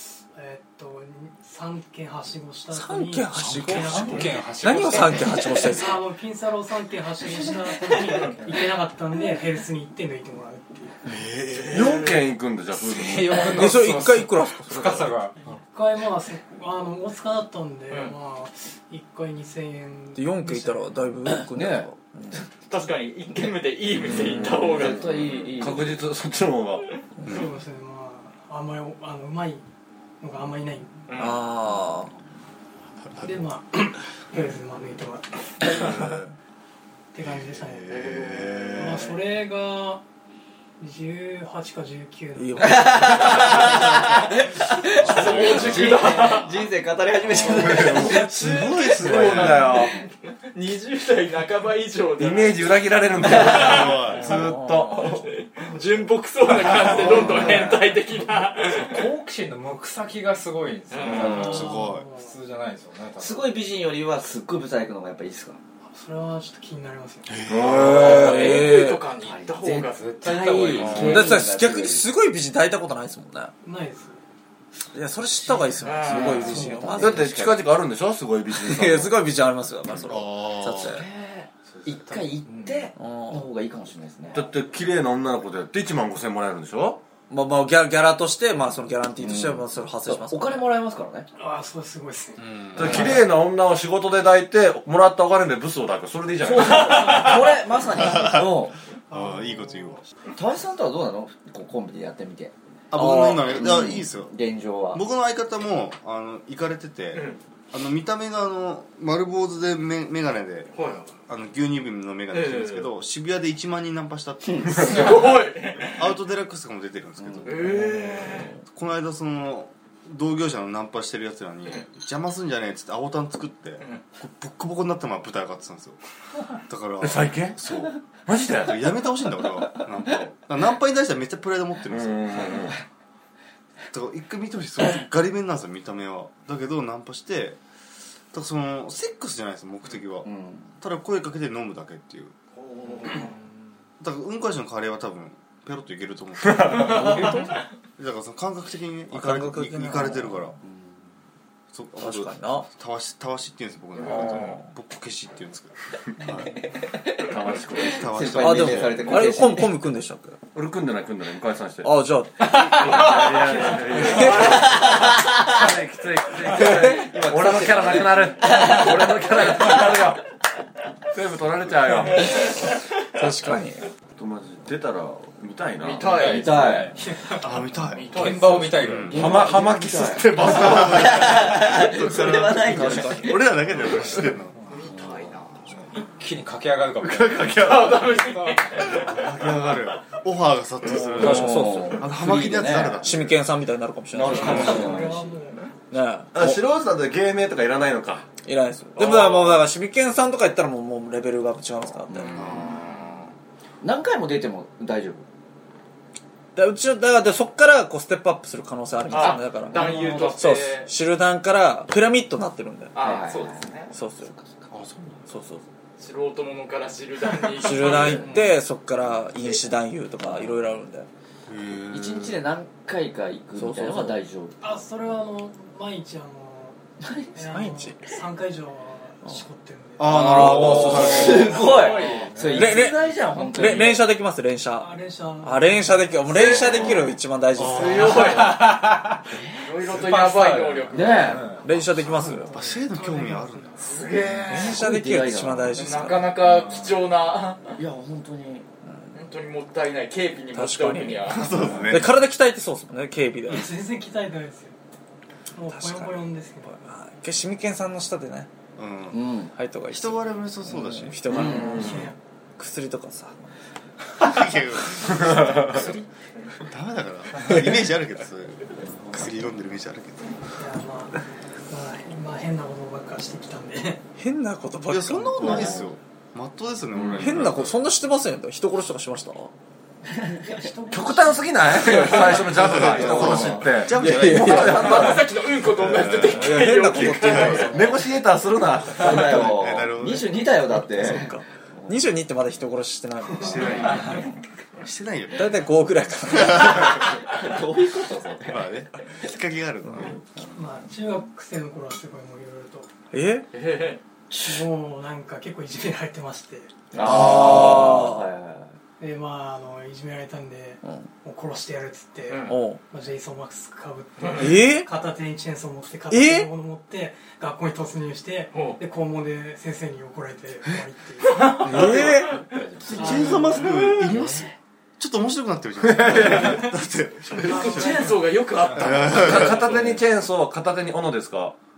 えーっと3件はしごした後三に軒はしご3軒何を三軒はし ごしたいんですかあのピンサロ3件はしごした後に行けなかったんでヘルスに行って抜いてもらうっていう4軒行くんだじゃあ夫婦にえ、それ一回いくらです深かさが一回まあせあの大塚だったんで、んまあ一回2000円で、4軒いたらだいぶ行くんじゃないですか確かに1軒目でいい店行った方が絶対いいいい確実そっちの方がそうですねまああんまりおあのうまいのがあんまりいないんあで まあとりあえずまあ抜いてもらってって感じでしたね、まあ、それが18かあ。いい19よの。人生語り始めちゃうすごいすごいなだよ20代半ば以上でイメージ裏切られるん だよすごいずっ純朴そうな感じでどんどん変態的な好奇心の向く先がすごいんですよねすご普通じゃないですよね多分すごい美人よりはすっごいブサイクの方がやっぱいいですかそれはちょっと気になりますよねエえとかに行った方が絶対行った方がいい絶対え。だってさ、逆にすごい美人抱いたことないですもんね。ないですいや、それ知った方がいいですよ。すごい美人は。だって近々あるんでしょすごい美人さんいや、すごい美人ありますよ。まあ、その、あ撮影。一回行ってうのん方がいいかもしれないですねだって綺麗な女の子でやって1万5千もらえるんでしょまあまあギャギャラとして、まあそのギャランティーとしては、まあそれ発生しますお。金もらえますからねああそれすごいですね、だから綺麗な女を仕事で抱いてもらったお金でブスを抱くそれでいいじゃないですかこれまさにのあーいいこと言うわ河合さんとはどうなのこうコンビでやってみてあ僕の方ならいやいいですよ現状は僕の相方もあの行かれてて、あの見た目があの丸坊主でめ眼鏡であの牛乳瓶の眼鏡してるんですけど、渋谷で1万人ナンパしたって いうすごいアウトデラックスとかも出てるんですけど、この間その同業者のナンパしてるやつらに「邪魔すんじゃねえ」っつって青タン作って、こうボッコボコになったまま舞台上がってたんですよだからえ最近そうマジでだからやめてほしいんだ俺はナンパをだからナンパに対してはめっちゃプライド持ってるんですよだから一回見てほしいそのガリ弁なんですよ見た目はだけどナンパしてだからそのセックスじゃないです目的は、うんただ声かけて飲むだけっていうだからうんこ味のカレーは多分ペロッといけると思うんですよだからその感覚的にねいかれ感覚的ないかれてるから、そ確かにな。たわしたわしって言うんですよ僕のこと僕消しって言うんですけど、はい、たましくたわし先輩あ、にでも命令されて、あれ、コンビ、コンビ組んでしたっけ俺組んでない組んでない向井さんしてあ、じゃあ、いや いやきついきついきつい俺のキャラなくな る俺のキャラなくなるよ全部取られちゃうよ確かに。マジ出たら見たいな見たい見たいあ見たい現場を見たいぐらいはまはまき吸ってバスそれはないんじゃない俺らだけだよこれ知ってんの一気に駆け上がるかも上がるオファーが殺到する確かにそうですよ。あの葉巻のやつ誰だっシミケンさんみたいになるかもしれないですねこれはもうあ素人さんって芸名とかいらないのかえ。いらないですよ。でも、だからもう、だから、シミケンさんとか言ったらもう、もうレベルが違いますからね。何回も出ても大丈夫でうちの、だからで、そっから、こう、ステップアップする可能性ありますよね。だから。男優としてそうっす。手榴弾から、ピラミッドになってるんだよ。あそうですねそうっすよ。そうそうそう。素人者から汁団に手榴弾行って、そっから、飲酒男優とか、いろいろあるんだよ。一日で何回か行くみたいなのが大丈夫あそれはあの毎日あの毎日3回以上はしこってるんであああなるほどあーもうそうすごいそれれれ逸材じゃん本当れに連射できます、連射。連射のあ、連射できる。もう連射できる一番大事ですね。いろいろとやばい能力ね連射できますあ性の興味あるんだ連射できる一番大事ですなから。かなか貴重なえいや本当にな本当にもったいない警備に持ってお くにはそうですねで体鍛えてそうですもんね警備で全然鍛えてないですよもうポ確ヨかにポヨンですけどまあ一回シミケンさんの下でねうんうん入った方がいい人柄も良さそうだし人柄もいやいや薬とかさ薬ダメだからイメージあるけどそういう薬飲んでるイメージあるけどまあまあまあ変なことばっかしてきたんで 変なことばっいかやそんなことないですよまっとうですよね俺らに変なことそんなしてませんよ人殺しとかしました極端すぎない最初のジャブが人殺しってジャンプじゃないよまたさっきのうんこと同じでいや変なことって言うのよネゴシエーターするなそうだよなるほどね22だよだって か22ってまだ人殺ししてないもんしてないよしてないよ大体5ぐらいかなどういうことそれまあねきっかけがあるのねまあ中学生の頃はすごいもういろいえろともうなんか結構いじめられてましてああでまああのいじめられたんで、んもう殺してやるっつって、うんおうまあ、ジェイソン・マックスかぶってえ片手にチェーンソー持って片手に物持って学校に突入しておで校門で先生に怒られて終わりってえチェーンソーマスクいりますちょっと面白くなってるじゃんだってチェーンソーがよくあった片手にチェーンソー片手に斧ですか